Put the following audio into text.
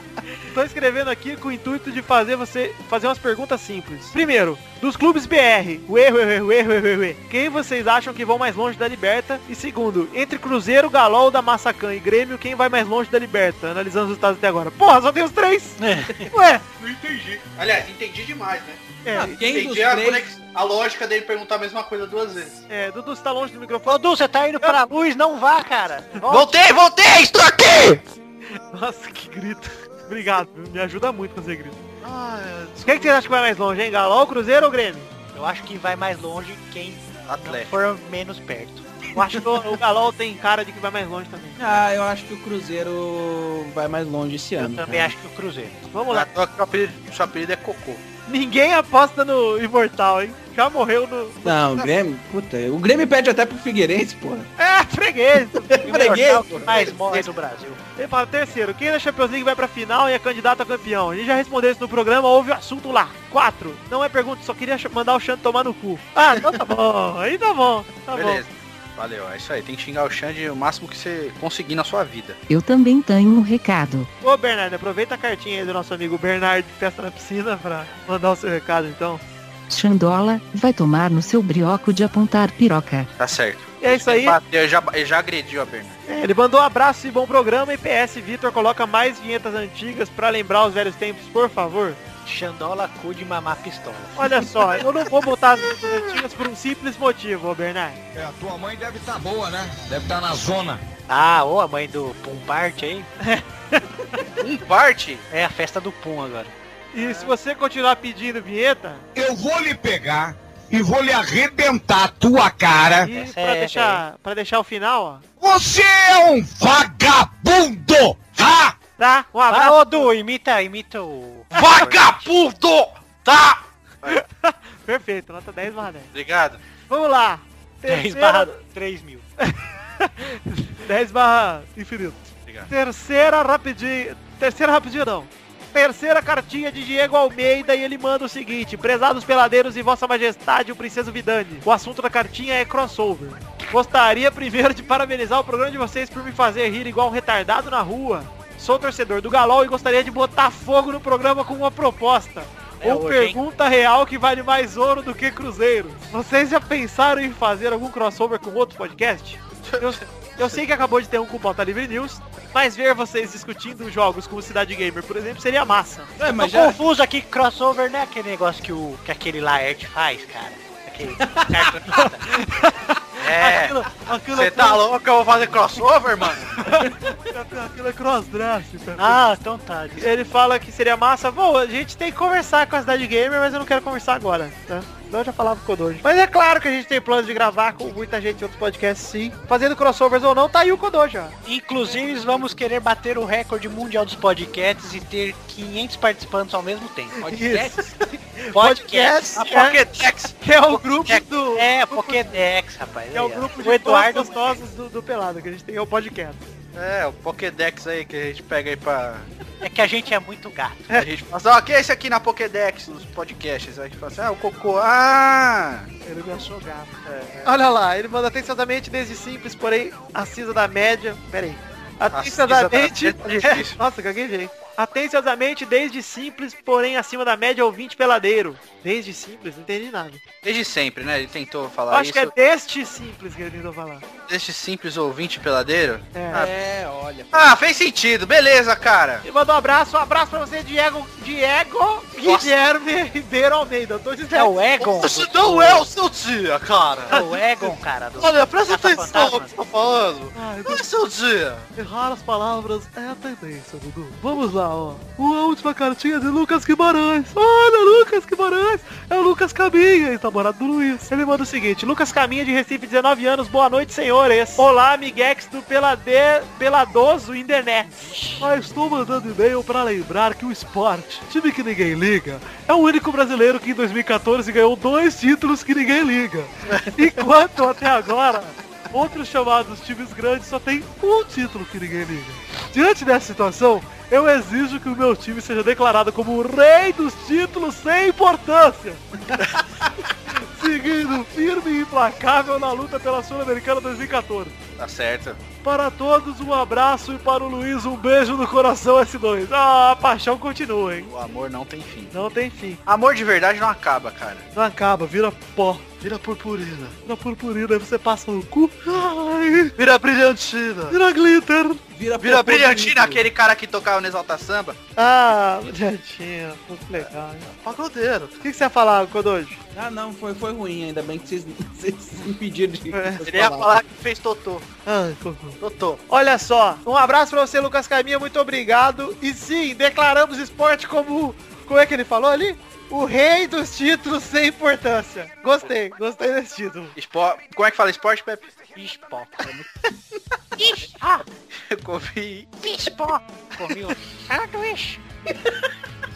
Tô escrevendo aqui com o intuito de fazer você fazer umas perguntas simples. Primeiro, dos clubes BR, ué, ué, ué, ué, ué, ué, ué, quem vocês acham que vão mais longe da Liberta? E segundo, entre Cruzeiro, Galol, da Massacan e Grêmio, quem vai mais longe da Liberta? Analisando os resultados até agora. Porra, só tem os três! Ué, Não entendi. Aliás, entendi demais, né? é, Quem dos entendi a, três conex- a lógica dele perguntar a mesma coisa duas vezes. é, Dudu, você tá longe do microfone. Ô, Du, você tá indo pra luz, não vá, cara. Volta. Voltei, voltei, estou aqui! Nossa, que grito. Obrigado, me ajuda muito com esse grito. Ah, Quem que você acha que vai mais longe, hein? Galol, Cruzeiro ou Grêmio? é, Eu acho que vai mais longe quem não Atlético. for menos perto. Eu acho que o o Galol tem cara de que vai mais longe também. Ah, eu acho que o Cruzeiro vai mais longe esse Eu ano. também acho que o Cruzeiro. Vamos lá. Ah, Seu apelido, seu apelido é Cocô. Ninguém aposta no Imortal, hein? Já morreu no. Não, tá o Grêmio, puta, o Grêmio pede até pro Figueirense, porra. É, freguês! Freguês, O mais morre do Brasil. Ele fala, terceiro, quem na Champions League vai pra final e é candidato a campeão? A gente já respondeu isso no programa, houve o assunto lá. Quatro, não é pergunta, só queria ch- mandar o Xande tomar no cu. Ah, então tá bom, aí tá bom, tá bom. Beleza. Valeu, é isso aí. Tem que xingar o Xande o máximo que você conseguir na sua vida. Eu também tenho um recado. Ô Bernardo, aproveita a cartinha aí do nosso amigo Bernardo de Festa na Piscina pra mandar o seu recado então. Xandola, vai tomar no seu brioco de apontar piroca. Tá certo. E é isso aí. Bateu, já, ele já agrediu a Bernardo. É, Ele mandou um abraço e bom programa e PS Vitor coloca mais vinhetas antigas pra lembrar os velhos tempos, por favor. Xandola cu de mamar pistola. Olha só, eu não vou botar as vinhetas antigas por um simples motivo, ô Bernardo. É, a tua mãe deve estar boa, né? Deve estar na zona. Ah, ô, a mãe do Pum Parte aí. Um parte? É a festa do Pum agora. E se você continuar pedindo vinheta, Eu vou lhe pegar e vou lhe arrebentar a tua cara. e Essa pra, é, deixar, pra deixar o final, ó. Você é um vagabundo! Tá? Tá? Um Ah, abraço. ô, Du, imita, imita o... Vagabundo! Tá! Perfeito, nota 10 barra 10. Obrigado. Vamos lá. 3 Terceiro, barra 3 mil. 10 barra infinito. Obrigado. Terceira rapidinho. Terceira rapidinho não. Terceira cartinha de Diego Almeida e ele manda o seguinte: Prezados peladeiros e Vossa Majestade, o Princeso Vidani. O assunto da cartinha é crossover. Gostaria primeiro de parabenizar o programa de vocês por me fazer rir igual um retardado na rua. Sou torcedor do Galol e gostaria de botar fogo no programa com uma proposta. É Ou hoje, hein? pergunta real que vale mais ouro do que cruzeiro. Vocês já pensaram em fazer algum crossover com outro podcast? Eu, eu sei que acabou de ter um com o Pauta Livre News, mas ver vocês discutindo jogos como Cidade Gamer, por exemplo, seria massa. É, Tô mas já, confuso aqui, que crossover não é aquele negócio que, o, que aquele Laerte faz, cara. Aquele cartunista. É. Aquilo, aquilo Você é tá cross- louco? Eu vou fazer crossover, mano? Aquilo é crossdress, tá? ah, então tá. desculpa. Ele fala que seria massa. Bom, a gente tem que conversar com a Cidade Gamer, mas eu não quero conversar agora, tá? Senão eu já falava com o Codorge. Mas é claro que a gente tem planos de gravar com muita gente em outros podcasts, sim. Fazendo crossovers ou não, tá aí o Codorge, ó. Inclusive, vamos querer bater o recorde mundial dos podcasts e ter 500 participantes ao mesmo tempo. Podcast? Podcast. Podcast, é, que é o grupo do... É, Pokédex, rapaz. que é o aí, ó. grupo de o Eduardo pessoas gostosas do, do Pelado, que a gente tem é o podcast. É, o Pokédex aí que a gente pega aí pra. É que a gente é muito gato. A gente passa, ó, que é esse aqui na Pokédex, nos podcasts. Aí a gente fala assim, ah, o cocô. Ah! Ele me achou gato. é, né? Olha lá, ele manda atenciosamente desde simples, porém acisa da média. Pera aí. Atenciosamente. Acisa da média tá difícil. Nossa, gaguejei. Atenciosamente desde simples, porém acima da média ouvinte peladeiro. Desde simples, não entendi nada. Desde sempre, né? Ele tentou Eu falar acho que isso. é deste simples que ele tentou falar. Deste simples ouvinte peladeiro. É. É, olha. Ah, fez sentido. Beleza, cara. E manda um abraço, um abraço pra você, Diego. Diego Guilherme Ribeiro Almeida. Eu tô dizendo. É o Egon. Isso não é o seu dia, cara. É o Egon, cara. do- Olha, presta Caça atenção no fantasmas. que eu tô falando. Ai, Não é seu dia. Errar as palavras é a tendência, Dudu. Vamos lá, ó. Uma última cartinha de Lucas Guimarães. Olha, Lucas Guimarães. É o Lucas Caminha, ex-namorado do Luiz. Ele manda o seguinte. Lucas Caminha, de Recife, 19 anos. Boa noite, senhores. Olá, amiguex do Pelade... Peladoso Internet. Ah, estou mandando e-mail para lembrar que o Sport, time que ninguém liga, é o único brasileiro que em 2014 ganhou dois títulos que ninguém liga. Enquanto até agora... Outros chamados times grandes só tem um título que ninguém liga. Diante dessa situação, eu exijo que o meu time seja declarado como o rei dos títulos sem importância. Seguindo firme e implacável na luta pela Sul-Americana 2014. Tá certo. Para todos, um abraço e para o Luiz, um beijo no coração S2. Ah, a paixão continua, hein? O amor não tem fim. Não tem fim. Amor de verdade não acaba, cara. Não acaba, vira pó. Vira purpurina. Vira purpurina, aí você passa no cu. Ai, Vira brilhantina. vira glitter. Vira, Vira popô brilhantina, bonito. aquele cara que tocava no Exalta Samba. Ah, brilhantinho, muito legal. hein? Pagodeiro. O que, que você ia falar, Kodoji? Ah, não, foi, foi ruim. Ainda bem que vocês, vocês impediram de... Ele É, ia falar que fez totô. Ai, Cocô. Totô. Olha só, um abraço pra você, Lucas Caminha, muito obrigado. E sim, declaramos esporte como... Como é que ele falou ali? O rei dos títulos sem importância. Gostei, gostei desse título. Espo... Como é que fala esporte, Pepe? Pispó. Ixi, ó, Eu comi. pispó. Comi um Sanduíche.